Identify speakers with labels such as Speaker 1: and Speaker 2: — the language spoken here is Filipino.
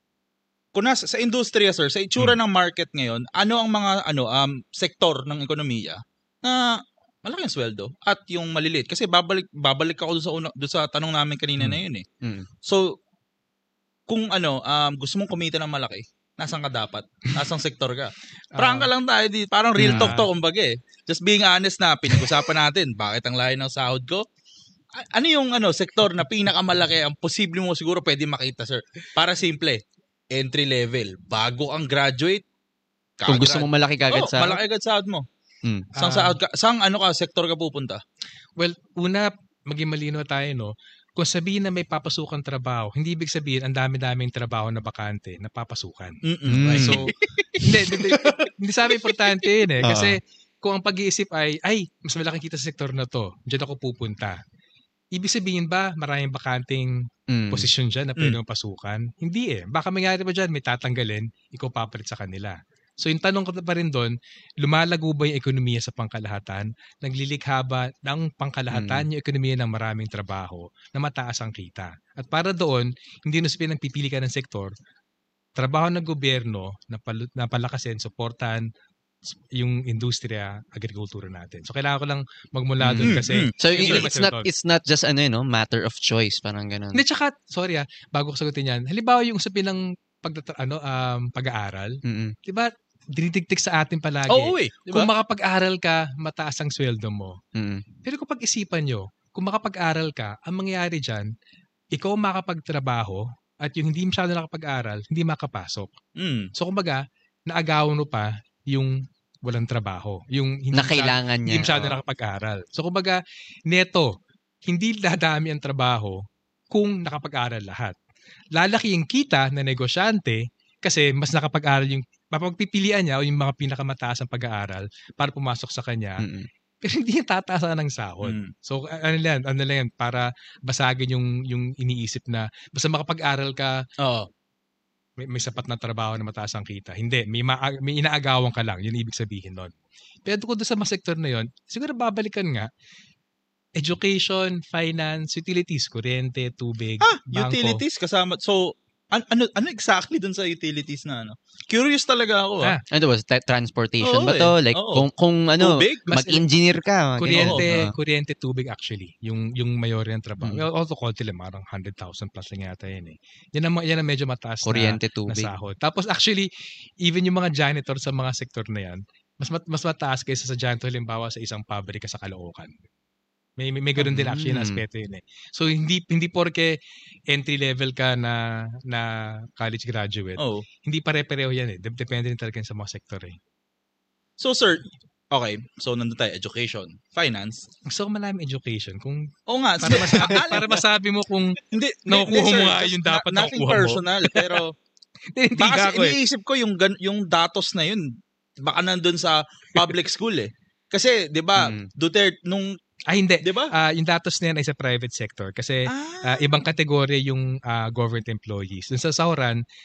Speaker 1: Kung nasa, sa industriya, sir, sa itsura hmm. ng market ngayon, ano ang mga ano um sektor ng ekonomiya na malaki ang sweldo at yung maliliit kasi babalik babalik ako doon sa una, doon sa tanong namin kanina mm. na yun eh. Mm. So kung ano um, gusto mong kumita ng malaki, nasan ka dapat? Nasang sektor ka? Parang uh, lang tayo dito. Parang real talk to kumbaga eh. Just being honest na pinag-usapan natin bakit ang layo ng sahod ko. A- ano yung ano sektor na pinakamalaki ang posible mo siguro pwede makita sir? Para simple, entry level, bago ang graduate,
Speaker 2: kung gusto mo malaki kagad
Speaker 1: oh, sa malaki agad sahod mo. Mm. Sang, sa, sang ano ka, sektor ka pupunta?
Speaker 3: Well, una, maging malino tayo, no? Kung sabihin na may papasukan trabaho, hindi ibig sabihin ang dami-daming trabaho na bakante na papasukan. Right? So, hindi, hindi, hindi sa amin importante yun eh. Kasi uh-huh. kung ang pag-iisip ay, ay, mas malaking kita sa sektor na to, dyan ako pupunta. Ibig sabihin ba maraming bakanting mm. posisyon dyan na pwede mm. pasukan? Hindi eh. Baka mangyari pa dyan, may tatanggalin, ikaw papalit sa kanila. So yung tanong ko pa rin doon, lumalago ba yung ekonomiya sa pangkalahatan? Naglilikha ba ng pangkalahatan mm. yung ekonomiya ng maraming trabaho na mataas ang kita? At para doon, hindi na sabihin ng pipili ka ng sektor, trabaho ng gobyerno na, pal- na palakasin, supportan, yung industriya, agrikultura natin. So kailangan ko lang magmula doon mm, kasi
Speaker 2: mm. So it's not it's not just ano you know, matter of choice parang ganun.
Speaker 3: Hindi tsaka sorry ah, bago ko sagutin yan. Halimbawa yung usapin ng pag ano um pag-aaral, mm-hmm. 'di ba? Dinidigtig sa atin palagi.
Speaker 1: Oo, eh.
Speaker 3: Diba? Kung makapag-aral ka, mataas ang sweldo mo. Mm. Pero kung pag-isipan nyo, kung makapag-aral ka, ang mangyayari dyan, ikaw makapagtrabaho at yung hindi masyado nakapag-aral, hindi makapasok. Mm. So kumbaga, naagawan mo pa yung walang trabaho. Yung
Speaker 2: hindi na kailangan niya.
Speaker 3: Hindi masyado oh. nakapag-aral. So kumbaga, neto, hindi dadami ang trabaho kung nakapag-aral lahat. Lalaki yung kita na negosyante kasi mas nakapag-aral yung mapagpipilian niya o yung mga pinakamataas ang pag-aaral para pumasok sa kanya. Mm-mm. Pero hindi niya tataasan ng sahod. Mm. So ano lang, ano lang yan, para basagin yung yung iniisip na basta makapag-aral ka,
Speaker 1: oh.
Speaker 3: may, may sapat na trabaho na mataas ang kita. Hindi, may, ma- may inaagawan ka lang. Yun ibig sabihin nun. Pero kung doon sa mga sektor na yun, siguro babalikan nga, education, finance, utilities, kuryente, tubig,
Speaker 1: ah, bangko. utilities kasama. So, An- ano ano exactly dun sa utilities na ano? Curious talaga ako. Ah.
Speaker 2: ah. Ano ba? transportation Oo, ba to? Eh. Like Oo. kung kung ano, tubig? mag-engineer ka.
Speaker 3: Kuryente, kuryente tubig actually. Yung yung mayor ng trabaho. Mm. Although konti lang, parang 100,000 plus lang yata yun eh. Yan ang, yan ang medyo mataas
Speaker 2: kuryente,
Speaker 3: na,
Speaker 2: tubig.
Speaker 3: na sahod. Tapos actually, even yung mga janitor sa mga sektor na yan, mas mas mataas kaysa sa janitor halimbawa sa isang pabrika sa Caloocan. May may, may ganoon din actually mm. na aspeto yun eh. So hindi hindi porke entry level ka na na college graduate. Oh. Hindi pare-pareho yan eh. Depende din talaga sa mga sektor eh.
Speaker 1: So sir, okay. So nandun tayo education, finance.
Speaker 3: Gusto ko malaman education kung
Speaker 1: Oo nga,
Speaker 3: para, masabi, para masabi mo kung hindi nakukuha mo nga yung dapat na,
Speaker 1: nothing personal, mo. pero baka kasi eh. iniisip ko yung yung datos na yun baka nandun sa public school eh. Kasi 'di ba, mm. Duterte nung
Speaker 3: Ah, hindi. Diba? Uh, yung datos na yan ay sa private sector kasi ah. uh, ibang kategorya yung uh, government employees. Dun sa sahuran,